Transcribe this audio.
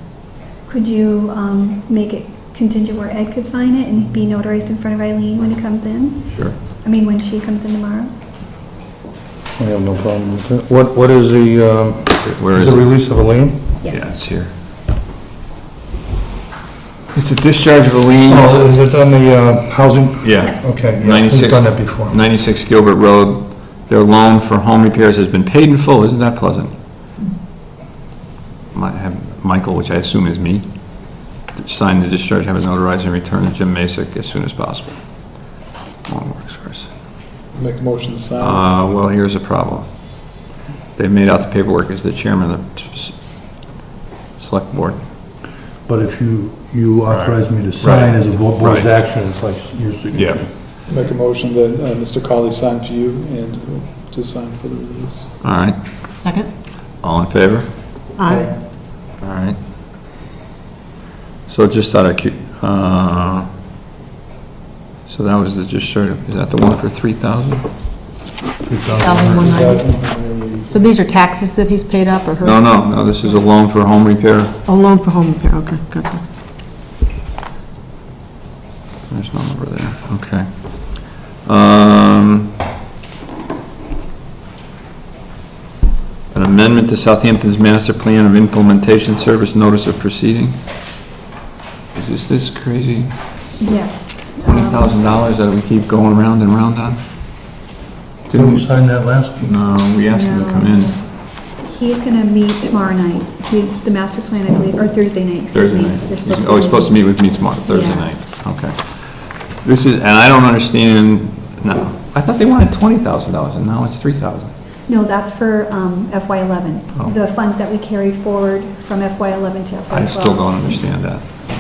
Could you um, make it contingent where Ed could sign it and be notarized in front of Eileen when he comes in? Sure. I mean, when she comes in tomorrow? I have no problem with that. What, what is the, um, Where is is the it? release of a lien? Yeah, it's here. It's a discharge of a lien. Oh, is it on the, uh, housing? Yeah. Yes. Okay, yeah, we've 96, done that before. 96 Gilbert Road, their loan for home repairs has been paid in full, isn't that pleasant? Might have Michael, which I assume is me, sign the discharge, have it notarized, and return to Jim Masick as soon as possible. Long works first. Make a motion to sign. Uh, well, here's a problem. They made out the paperwork as the chairman of the s- select board. But if you, you authorize me to sign as a bo- board's Right. action, it's like your signature. Yeah. Make a motion that uh, Mr. Colley sign for you and to sign for the release. All right, Second? all in favor? All right. So just out of, cu- uh, so that was the, just sort of, is that the one for 3,000? Aye. 1,190. So these are taxes that he's paid up or her? No, no, no, this is a loan for home repair. A loan for home repair, okay, gotcha. There's no number there, okay. Um, An amendment to Southampton's master plan of implementation service notice of proceeding. Is this this crazy Yes. Um, $20,000 that we keep going round and round on? Didn't we sign that last? No, we asked him to come in. He's gonna meet tomorrow night. He's the master plan, I believe, or Thursday night, excuse Thursday me. night. They're supposed Oh, he's supposed to meet with me tomorrow, Thursday Yeah. night. Okay. This is, and I don't understand, no, I thought they wanted twenty thousand dollars, and now it's three thousand. No, that's for FY eleven. Oh. The funds that we carry forward from FY eleven to FY twelve. I still don't understand that.